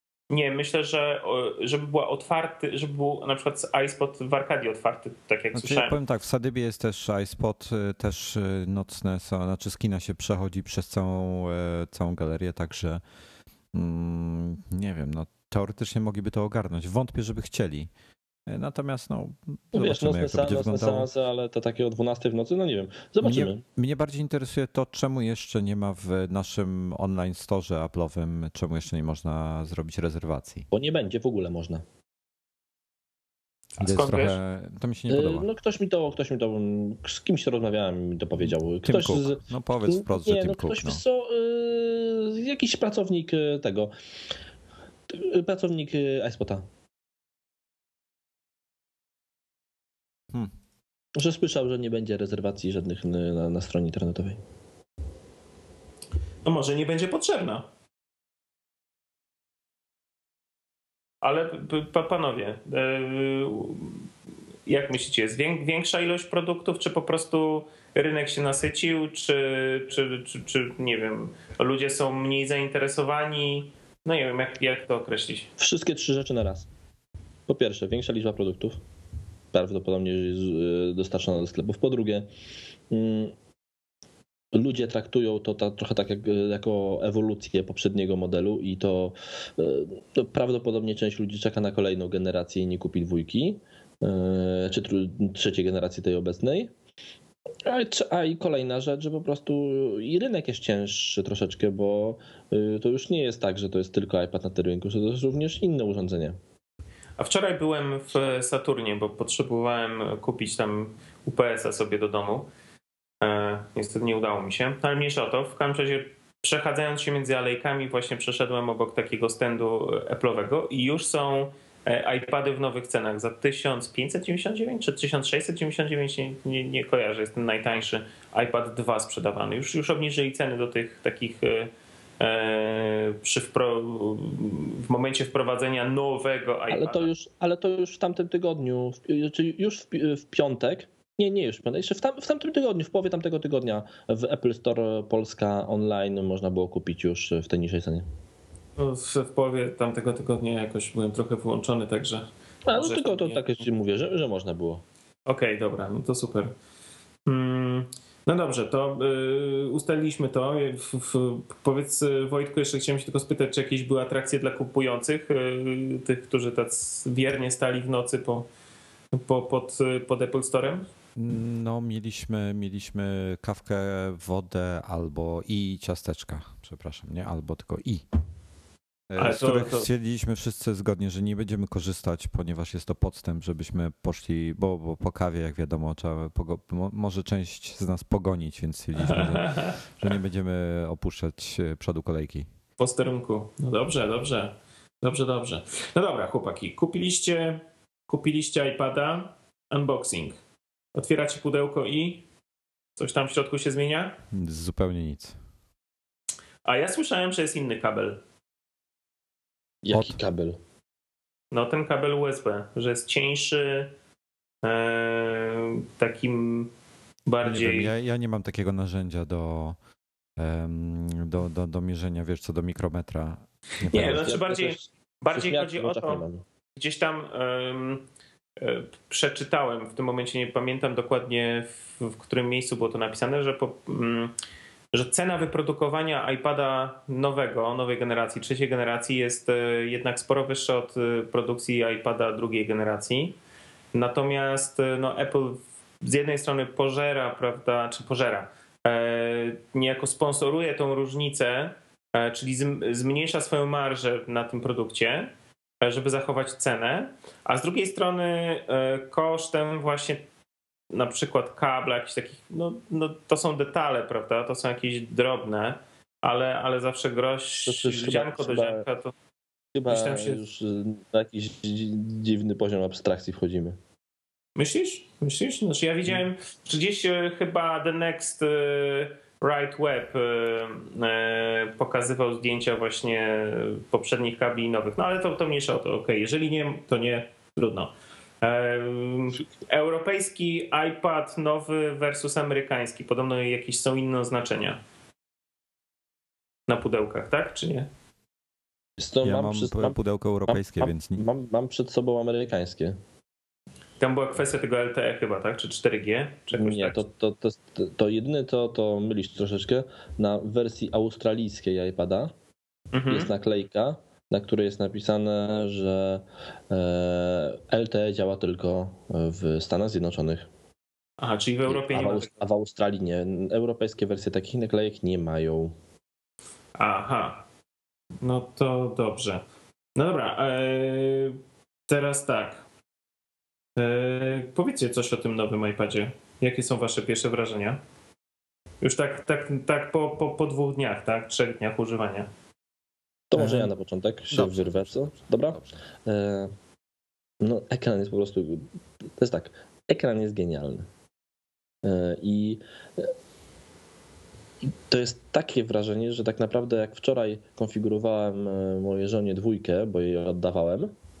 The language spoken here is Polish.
nie, myślę, że żeby była otwarty, żeby był na przykład iSpot w Arkadii otwarty, tak jak znaczy, słyszałem. Ja powiem tak, w Sadybie jest też iSpot, y, też y, nocne, są, znaczy skina się przechodzi przez całą, e, całą galerię, także mm, nie wiem, no teoretycznie mogliby to ogarnąć. Wątpię, żeby chcieli. E, natomiast no, no wiesz, nocne, jak to będzie nocne seanse, ale to takie o 12 w nocy, no nie wiem. Zobaczymy. Mnie, mnie, bardziej interesuje to, czemu jeszcze nie ma w naszym online store Apple'owym, czemu jeszcze nie można zrobić rezerwacji. Bo nie będzie w ogóle można. To, jest trochę, to mi się nie podoba. No ktoś mi to, ktoś mi to, z kimś rozmawiałem mi to powiedział. Ktoś Tim Cook. No powiedz wprost, nie, że Tim no, Cook. Ktoś, no. Co, y, jakiś pracownik y, tego pracownik iSpota. Hmm. Że słyszał, że nie będzie rezerwacji żadnych na, na stronie internetowej. No może nie będzie potrzebna. Ale panowie, e, jak myślicie, jest większa ilość produktów, czy po prostu rynek się nasycił, czy, czy, czy, czy nie wiem, ludzie są mniej zainteresowani? No nie wiem, jak, jak to określić? Wszystkie trzy rzeczy na raz. Po pierwsze, większa liczba produktów, prawdopodobnie e, dostarczona do sklepów. Po drugie, mm, ludzie traktują to ta, trochę tak jak, jako ewolucję poprzedniego modelu i to, e, to, prawdopodobnie część ludzi czeka na kolejną generację i nie kupi dwójki, e, czy trzeciej generacji tej obecnej. A, i kolejna rzecz, że po prostu i rynek jest cięższy troszeczkę, bo to już nie jest tak, że to jest tylko iPad na tym rynku, że to jest również inne urządzenie. A wczoraj byłem w Saturnie, bo potrzebowałem kupić tam UPS-a sobie do domu. E, niestety nie udało mi się, ale mniejsza o to. W każdym razie przechadzając się między alejkami właśnie przeszedłem obok takiego standu Apple'owego i już są e, iPady w nowych cenach za 1599 czy 1699, nie, nie, nie kojarzę, jest ten najtańszy iPad 2 sprzedawany. Już, już obniżyli ceny do tych takich e, przy wpro, w momencie wprowadzenia nowego iPada. Ale to już, ale to już w tamtym tygodniu, czyli już w, w piątek nie, nie już. Jeszcze w, tam, w tamtym tygodniu, w połowie tamtego tygodnia w Apple Store Polska online można było kupić już w tej niższej cenie. No, w, w połowie tamtego tygodnia jakoś byłem trochę wyłączony, także. A, no tylko to tak ci mówię, że, że można było. Okej, okay, dobra, no to super. Hmm. No dobrze, to y, ustaliliśmy to. W, powiedz Wojtku, jeszcze chciałem się tylko spytać, czy jakieś były atrakcje dla kupujących, y, tych, którzy tak wiernie stali w nocy po, po, pod, pod Apple Storem? No, mieliśmy, mieliśmy kawkę, wodę albo i ciasteczka, przepraszam, nie albo tylko i. E, Ale z to, których to... stwierdziliśmy wszyscy zgodnie, że nie będziemy korzystać, ponieważ jest to podstęp, żebyśmy poszli, bo, bo po kawie, jak wiadomo, trzeba może część z nas pogonić, więc stwierdziliśmy, że, że nie będziemy opuszczać e, przodu kolejki. W posterunku. No dobrze, dobrze. Dobrze, dobrze. No dobra, chłopaki, kupiliście, kupiliście iPada, unboxing. Otwieracie pudełko i coś tam w środku się zmienia? Zupełnie nic. A ja słyszałem, że jest inny kabel. Jaki Od... kabel? No ten kabel USB, że jest cieńszy, e, takim bardziej... Nie ja, ja, nie mam takiego narzędzia do, do, do, do mierzenia, wiesz co, do mikrometra. Nie, nie znaczy bardziej, bardziej chodzi o to, gdzieś tam um, E, przeczytałem, w tym momencie nie pamiętam dokładnie w, w którym miejscu było to napisane, że, po, mm, że cena wyprodukowania iPada nowego, nowej generacji, trzeciej generacji jest e, jednak sporo wyższa od e, produkcji iPada drugiej generacji. Natomiast no, Apple z jednej strony pożera, prawda, czy pożera, niejako sponsoruje tą różnicę, czyli zmniejsza swoją marżę na tym produkcie, żeby zachować cenę, a z drugiej strony e, kosztem właśnie na przykład kabla, jakichś takich, no, no to są detale, prawda, to są jakieś drobne, ale, ale zawsze groź, ziarnko do ziarnka to... Chyba się... już na jakiś dziwny poziom abstrakcji wchodzimy. Myślisz? Myślisz? Znaczy ja widziałem, że gdzieś e, chyba The Next e, Right Web y, y, pokazywał zdjęcia właśnie poprzednich kabli nowych. No ale to, to mniejsza o to, ok. Jeżeli nie, to nie, trudno. Europejski iPad nowy versus amerykański. Podobno jakieś są inne oznaczenia na pudełkach, tak czy nie? To ja mam, mam pudełko europejskie, mam, więc... Mam, mam przed sobą amerykańskie. Tam była kwestia tego LTE chyba, tak? Czy 4G? Czy nie, tak? to, to, to, to jedyne to, to mylisz troszeczkę. Na wersji australijskiej iPada mhm. jest naklejka, na której jest napisane, że LTE działa tylko w Stanach Zjednoczonych. Aha, czyli w Europie a nie ma. A w Australii nie. Europejskie wersje takich naklejek nie mają. Aha. No to dobrze. No dobra. E, teraz tak. E, powiedzcie coś o tym nowym iPadzie. Jakie są wasze pierwsze wrażenia? Już tak, tak, tak po, po, po dwóch dniach, tak? Trzech dniach używania. To może E, ja na początek się dobrze. wyrwę, co? Dobra? Dobrze. E, No, ekran jest po prostu. To jest tak. Ekran jest genialny. E, I to jest takie wrażenie, że tak naprawdę jak wczoraj konfigurowałem mojej żonie dwójkę, bo jej oddawałem,